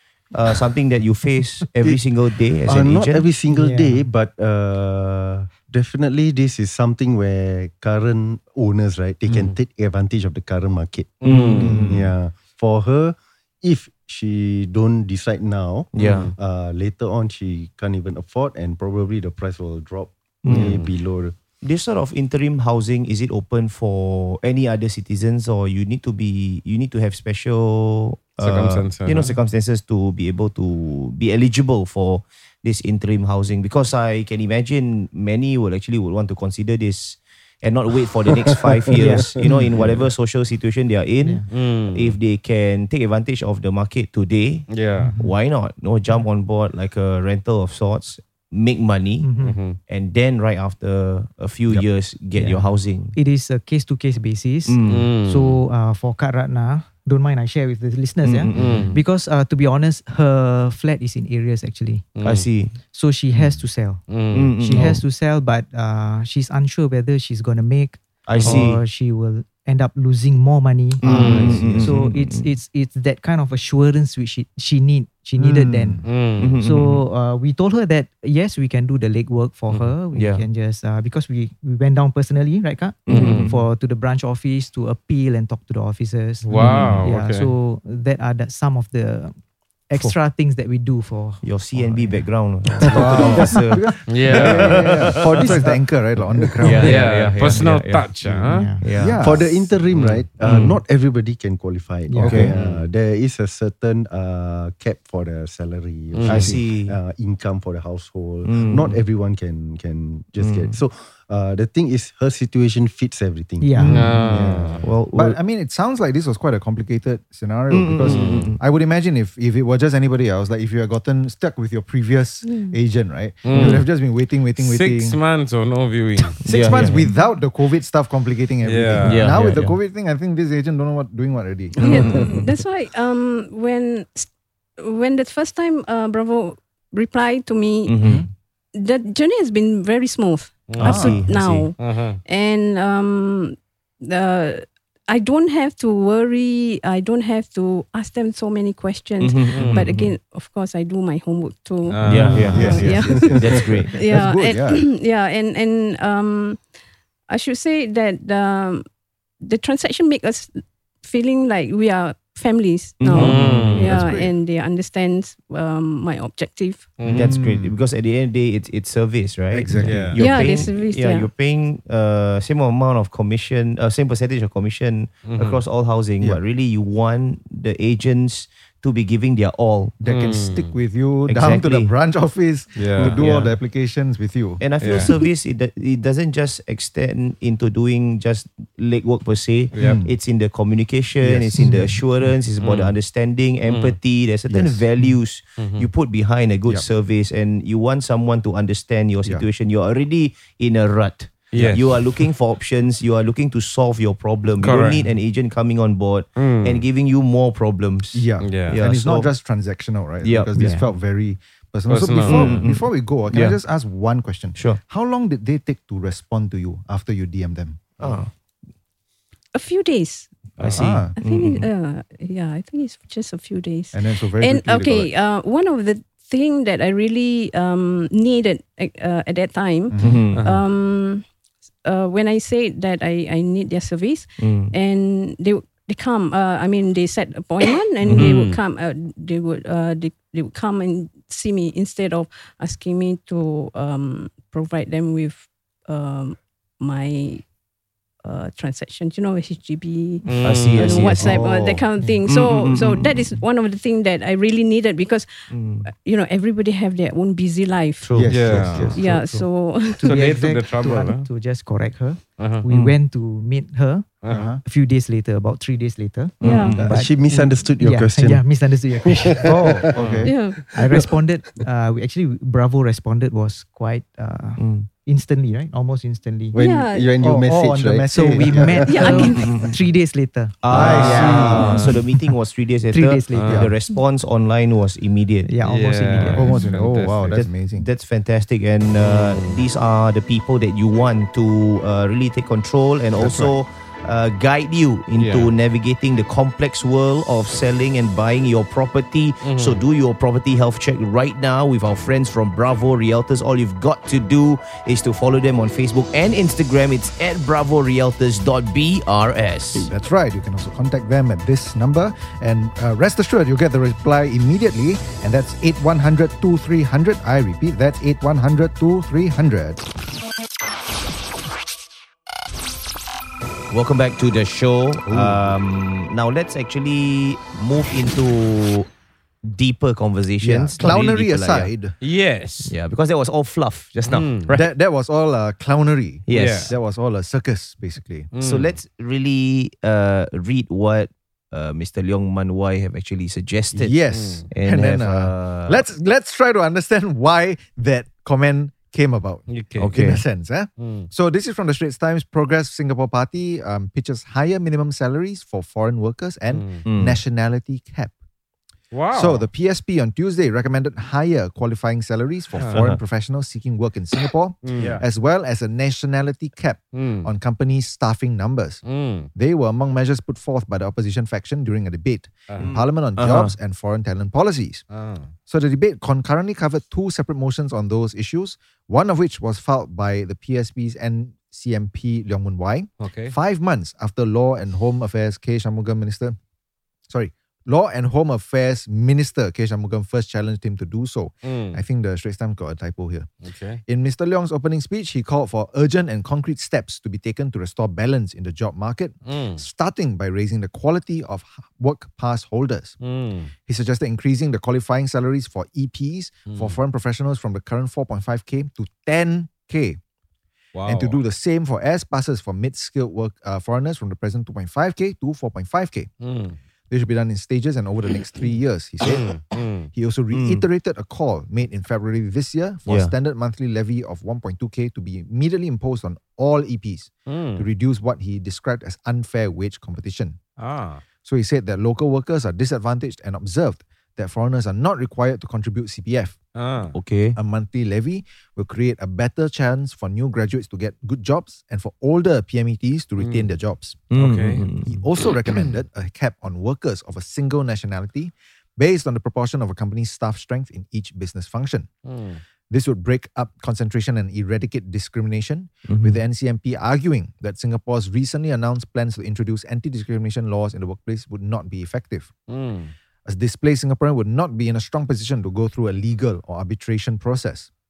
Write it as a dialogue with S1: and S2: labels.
S1: uh, something that you face every single day as
S2: Uh,
S1: an
S2: not
S1: agent?
S2: every single
S3: Yeah.
S2: day, but uh, definitely this is something where current owners, right, they can take advantage of the current market.
S1: Mm. Mm-hmm.
S2: Yeah. For her, if she don't decide now,
S1: Yeah.
S2: uh, later on she can't even afford and probably the price will drop
S4: Mm.
S1: Mm.
S2: way below. the-
S1: this sort of interim housing is it open for any other citizens or you need to be you need to have special uh,
S5: Circumstances,
S1: you know
S5: huh?
S1: circumstances to be able to be eligible for this interim housing because i can imagine many will actually would want to consider this and not wait for the next five years you know in whatever social situation they are in
S5: Mm.
S1: if they can take advantage of the market today
S5: Yeah.
S1: Mm-hmm. why not? No, jump on board like a rental of sorts, make money, and then right after a few years, get your housing.
S3: It is a case to case basis.
S1: Mm.
S3: So uh, for Kak Ratna, don't mind, I share with the listeners.
S5: Mm,
S3: yeah, because uh, to be honest, her flat is in areas actually.
S1: I see.
S3: So she has to sell.
S1: Mm.
S5: Mm-hmm.
S3: She has
S5: oh.
S3: to sell, but uh, she's unsure whether she's gonna make
S1: I see.
S3: or she will end up losing more money. Ah,
S1: Mm, I see, I
S3: So it's it's it's that kind of assurance which she she need she needed then.
S5: Mm, Mm-hmm.
S3: So uh, we told her that yes, we can do the legwork for
S5: Mm,
S3: her. We
S1: Yeah.
S3: can just uh, because we we went down personally, right, Kak?
S5: Mm,
S3: for to the branch office to appeal and talk to the officers. Mm,
S5: Wow,
S3: Yeah.
S5: okay.
S3: So that are the, some of the extra things that we do for.
S1: Your CNB background. Wow.
S5: Yeah.
S4: For this is the anchor, right? Like on the ground.
S1: Yeah,
S5: Yeah,
S1: yeah, yeah,
S5: personal
S1: yeah, yeah.
S5: touch. ah.
S3: Yeah.
S4: Yeah. Mm.
S2: For the interim, right?
S1: Mm.
S2: Uh, not everybody can qualify.
S4: Okay.
S2: Okay. Uh, there is a certain uh, cap for the salary.
S1: Mm. I see.
S2: Uh, income for the household.
S1: Mm.
S2: Not everyone can can just get. So uh, the thing is, her situation fits everything.
S3: Yeah.
S5: Ah.
S1: Well, well,
S4: But I mean, it sounds like this was quite a complicated scenario
S1: Mm,
S4: because
S1: mm, mm, mm.
S4: I would imagine if if it were just anybody else, like if you had gotten stuck with your previous
S1: Mm.
S4: agent, right? You would have just been waiting, waiting, waiting.
S5: Six months or no viewing.
S4: Six
S1: Yeah,
S4: months
S1: yeah.
S4: without the COVID stuff complicating everything.
S1: Yeah.
S4: now
S1: Yeah,
S4: with the
S1: yeah.
S4: COVID thing, I think this agent don't know what doing what already.
S6: yeah, that's why um when when the first time uh, Bravo replied to me,
S1: Mhm.
S6: the journey has been very smooth
S1: I see, Ah, I
S6: up to
S1: see.
S6: now,
S1: Mm-hmm.
S5: Uh-huh.
S6: and um the. I don't have to worry. I don't have to ask them so many questions.
S1: Mhm,
S5: Mm-hmm.
S6: But
S1: mhm,
S6: again, of course, I do my homework too.
S5: Ah.
S1: Yeah, yeah,
S6: Uh,
S4: yes, yes,
S6: yeah.
S1: that's great.
S6: yeah,
S4: good,
S6: and, yeah, and and um, I should say that um, the transaction make us feeling like we are families now.
S1: Mm-hmm.
S5: Mm,
S6: yeah,
S4: great.
S6: and they understand um, my objective.
S5: Mm-hmm.
S1: That's great because at the end of the day, it's it's service, right?
S4: Exactly.
S5: Yeah.
S1: You're
S6: Yeah,
S1: paying,
S6: there's service, yeah.
S1: you're paying uh, same amount of commission, uh, same percentage of commission across all housing,
S4: Yeah.
S1: but really you want the agents to be giving their all.
S4: That can stick with you down to the
S1: Exactly.
S4: branch office to
S5: Yeah.
S4: do all
S1: Yeah.
S4: the applications with you.
S1: And I feel
S5: Yeah.
S1: service it, do- it doesn't just extend into doing just legwork per se.
S5: Yep.
S1: It's in the communication,
S4: Mm. Yes. Mm.
S1: it's in the assurance, it's about the understanding, empathy. There's certain
S4: Yes. Mm-hmm.
S1: values you put behind a good
S4: Yep.
S1: service, and you want someone to understand your
S4: Yeah.
S1: situation. You're already in a rut.
S5: Yes.
S1: You are looking for options. You are looking to solve your problem. You don't
S5: Correct.
S1: need an agent coming on board and giving you more problems.
S4: Mm. Yeah.
S5: Yeah.
S1: Yeah,
S4: And it's not
S1: so-
S4: just transactional, right?
S1: Yeah.
S4: Because this
S1: Yeah.
S4: felt very personal. So
S5: Personal.
S4: before
S5: Mm,
S4: before we go, can I
S1: Yeah.
S4: just ask one question?
S1: Sure.
S4: How long did they take to respond to you after you DM them?
S1: Ah,
S6: A few days,
S1: I see.
S4: Ah.
S6: I think. Uh, yeah, I think it's just a few days.
S4: And then so very
S6: and
S4: quickly they got
S6: okay, uh, one of the thing that I really um, needed uh, at that time,
S1: Mm-hmm.
S4: Mm.
S6: um, uh, when I said that I, I need their service,
S4: Mm.
S6: and they would- they come. Uh, I mean, they set appointment, and
S4: Mm-hmm.
S6: they would come. Uh, they would uh, they, they would come and see me instead of asking me to um, provide them with um, my. Uh, transactions, you know, HGB,
S4: Mm.
S1: I see. I see. I see.
S6: you know, WhatsApp, uh, that kind of
S4: Oh.
S6: thing. So, so that is one of the things that I really needed because,
S4: Mm.
S6: uh, you know, everybody have their own busy life.
S4: True. Yes,
S5: Yeah.
S4: yes, yes.
S6: Yeah. So,
S5: So
S3: be
S5: they took the
S3: exact,
S5: trouble,
S3: to,
S5: huh?
S3: to just correct her.
S5: Uh-huh.
S3: We went to meet her
S4: Uh-huh.
S3: a few days later, about three days later.
S4: Mm,
S6: yeah,
S2: Uh,
S3: But-
S2: she misunderstood your
S3: yeah,
S2: question.
S3: Yeah, misunderstood your question.
S4: Oh, okay.
S6: yeah,
S3: I responded. Uh, we actually Bravo responded was quite uh, instantly, right? Almost instantly.
S2: When
S6: Yeah.
S2: you and your
S4: Oh, oh,
S2: message,
S4: on the
S2: right?
S4: message.
S3: So we met
S6: Yeah, I
S3: her
S6: can-
S3: three days later.
S1: Ah, so the meeting was three days later.
S3: Three days later.
S1: The response online was immediate.
S3: Yeah, almost
S5: Yeah.
S3: immediately.
S4: Almost in Oh wow,
S5: Fantastic.
S4: that's amazing.
S1: That's fantastic, and uh, these are the people that you want to uh, really take control and also uh, guide you into
S5: Yeah.
S1: navigating the complex world of selling and buying your property.
S3: Mm-hmm.
S1: So do your property health check right now with our friends from Bravo Realtors. All you've got to do is to follow them on Facebook and Instagram. It's at bravorealtors.brs.
S4: That's right. You can also contact them at this number. And uh, rest assured, you'll get the reply immediately. And that's 8100 2300. I repeat, that's 8100 2300.
S1: Welcome back to the show. Um, now let's actually move into deeper conversations. Not really
S4: Clownery
S1: deeper lah, yeah.
S4: aside, Mm.
S5: Yes.
S1: Yeah, because that was all fluff just now, right?
S4: that, that was all uh, clownery.
S1: Yes.
S4: That was all a circus, basically.
S5: Mm.
S1: So let's really uh, read what uh, Mr. Leong Man Wai have actually suggested.
S4: Yes.
S1: Mm. And,
S4: And then
S1: have, uh,
S4: uh, let's let's try to understand why that comment came about.
S5: Okay.
S4: In a sense, eh?
S5: Mm.
S4: So this is from the Straits Times. Progress Singapore Party um, pitches higher minimum salaries for foreign workers and
S1: mm. Hmm.
S4: nationality cap.
S5: Mm. Wow.
S4: So the PSP on Tuesday recommended higher qualifying salaries for foreign professionals seeking work in Singapore,
S5: Yeah.
S4: as well as a nationality cap
S5: Mm.
S4: on companies' staffing numbers.
S5: Mm.
S4: They were among measures put forth by the opposition faction during a debate
S5: Mm.
S4: in
S5: Hmm.
S4: Parliament on jobs and foreign talent policies.
S5: Ah.
S4: So the debate concurrently covered two separate motions on those issues, one of which was filed by the PSP's NCMP Leong Mun Wai
S5: Okay.
S4: five months after Law and Home Affairs K. Shanmugam Minister, sorry, Law and Home Affairs Minister K. Shanmugam first challenged him to do so.
S5: Mm.
S4: I think the Straits Times got a typo here.
S5: Okay.
S4: In Mr. Leong's opening speech, he called for urgent and concrete steps to be taken to restore balance in the job market,
S5: Mm.
S4: starting by raising the quality of h- work pass holders.
S5: Mm.
S4: He suggested increasing the qualifying salaries for EPs
S5: Mm. Hmm.
S4: for foreign professionals from the current 4.5k to 10k,
S5: Mm. Wow.
S4: and to do the same for S passes for mid-skilled work uh, foreigners from the present 2.5k to 4.5k.
S5: Mm.
S4: This should be done in stages and over the next three years, he said.
S5: Mm.
S4: He also reiterated a call made in February this year for a
S1: Yeah.
S4: standard monthly levy of 1.2k to be immediately imposed on all EPs to
S5: Mm.
S4: reduce what he described as unfair wage competition.
S5: Ah.
S4: So he said that local workers are disadvantaged and observed that foreigners are not required to contribute CPF.
S5: Ah.
S1: Okay.
S4: A monthly levy will create a better chance for new graduates to get good jobs and for older PMETs to retain their jobs.
S5: Okay.
S1: Mm.
S4: He also recommended a cap on workers of a single nationality based on the proportion of a company's staff strength in each business function.
S5: Mm.
S4: This would break up concentration and eradicate discrimination,
S1: Mm-hmm.
S4: with the NCMP arguing that Singapore's recently announced plans to introduce anti discrimination laws in the workplace would not be effective
S5: Mm.
S4: a displaced Singaporean would not be in a strong position to go through a legal or arbitration process.